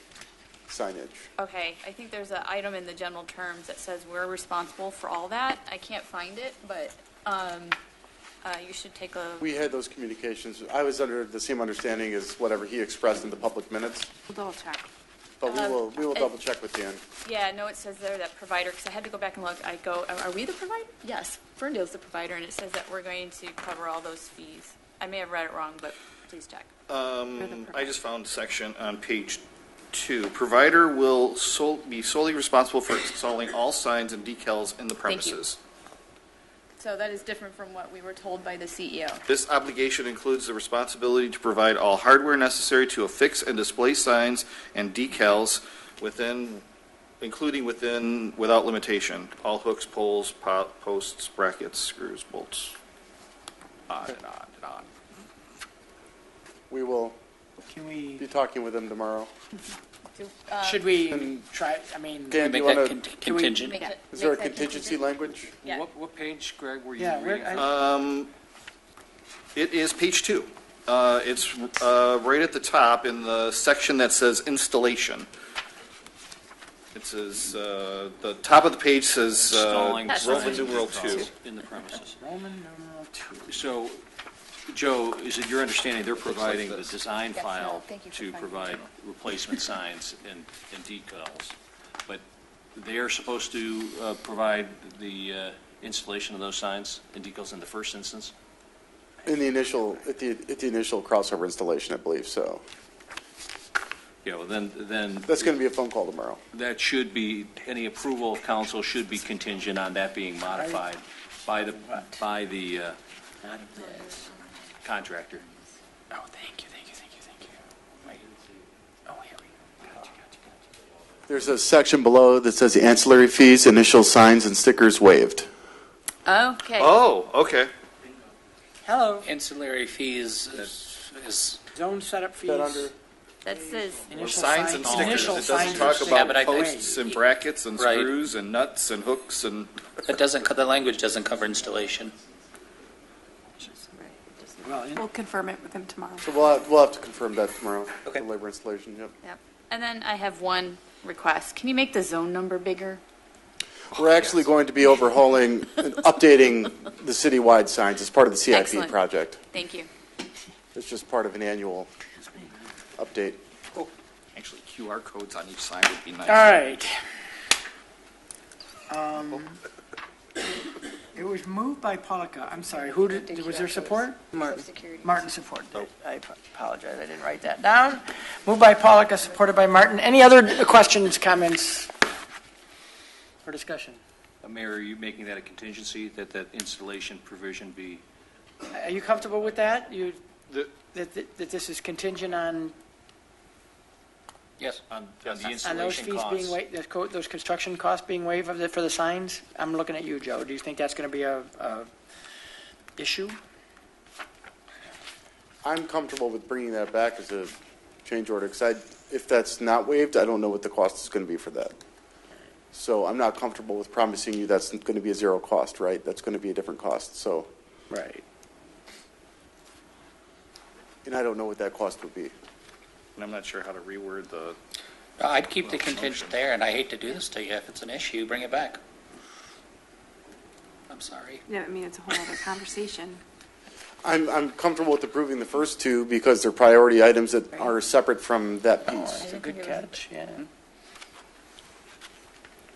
signage. Okay, I think there's an item in the general terms that says we're responsible for all that. I can't find it, but um, uh, you should take a, We had those communications, I was under the same understanding as whatever he expressed in the public minutes, We'll double check. but we Um, will, we will it- double check with Dan. yeah, no, it says there that provider, because I had to go back and look. I go, are are we the provider? Yes, Ferndale's the provider, and it says that we're going to cover all those fees. I may have read it wrong, but please check. You're Um, the I just found section on page two. Provider will sol- be solely responsible for installing all signs and decals in the Thank you. premises. So that is different from what we were told by the E CEO. This obligation includes the responsibility to provide all hardware necessary to affix and display signs and decals within, including within, without limitation, all hooks, poles, po- posts, brackets, screws, bolts, on and on and on. We will Can we, be talking with him tomorrow. Uh, should we try, I mean, Dan, do you want Make that to, con- Can we- contingent. Make it- is there a make that contingency language? Yeah. What, what page, Greg, were you Yeah, where- reading? I- from? Um, it is page two. Uh, it's, uh, right at the top in the section that says installation. It says, uh, the top of the page says, uh, Installing Roman signs numeral and two. decals In the premises. Roman numeral two? So, Joe, is it your understanding they're like providing the this. design Yes, no, file thank you for to finding provide replacement signs and, and decals? But they're supposed to uh, provide the uh, installation of those signs and decals in the first instance? In the initial, at the, at the initial crossover installation, I believe, so. Yeah, well, then, then. That's going to be a phone call tomorrow. That should be, any approval of council should be contingent on that being modified by the, by the uh, contractor. Oh, thank you, thank you, thank you, thank you. Wait. Oh, here we go. Gotcha, gotcha, gotcha. There's a section below that says ancillary fees, initial signs and stickers waived. Okay, Oh, okay. Hello, Ancillary fees is- is, zone setup fees. That under- that says, initial Signs and stickers. initial It signs doesn't and talk Yeah, but I about think- posts and brackets and Right. screws and nuts and hooks and, that doesn't, co- the language doesn't cover installation. stickers. Well, in- We'll confirm it with him tomorrow. So we'll, have- we'll have to confirm that tomorrow. Okay. The labor installation, yep. yep. And then I have one request. Can you make the zone number bigger? We're actually going to be overhauling and updating the citywide signs as part of the CIP Excellent. project. Thank you. It's just part of an annual update. actually QR codes on each sign would be nice. all right. Um, It was moved by Polika, I'm sorry, who did, was there support? Martin. Martin supported it. I ap- apologize, I didn't write that down. Moved by Polika, supported by Martin. Any other questions, comments, or discussion? Uh, Mayor, are you making that a contingency, that that installation provision be? Are you comfortable with that? You, The- that, that that this is contingent on, Yes. On on the on those installation fees being costs? waived, those co- those construction costs being waived of the- for the signs? I'm looking at you, Joe. Do you think that's going to be a, a issue? I'm comfortable with bringing that back as a change order, because I, if that's not waived, I don't know what the cost is going to be for that. So I'm not comfortable with promising you that's going to be a zero cost, right? That's going to be a different cost, so, Right. and I don't know what that cost would be. And I'm not sure how to reword the, No, I'd keep the contingent there, and I hate to do this to you. If it's an issue, bring it back. I'm sorry. Yeah, I mean, it's a whole other conversation. I'm, I'm comfortable with approving the first two because they're priority items that are separate from that piece. That's a good catch, yeah.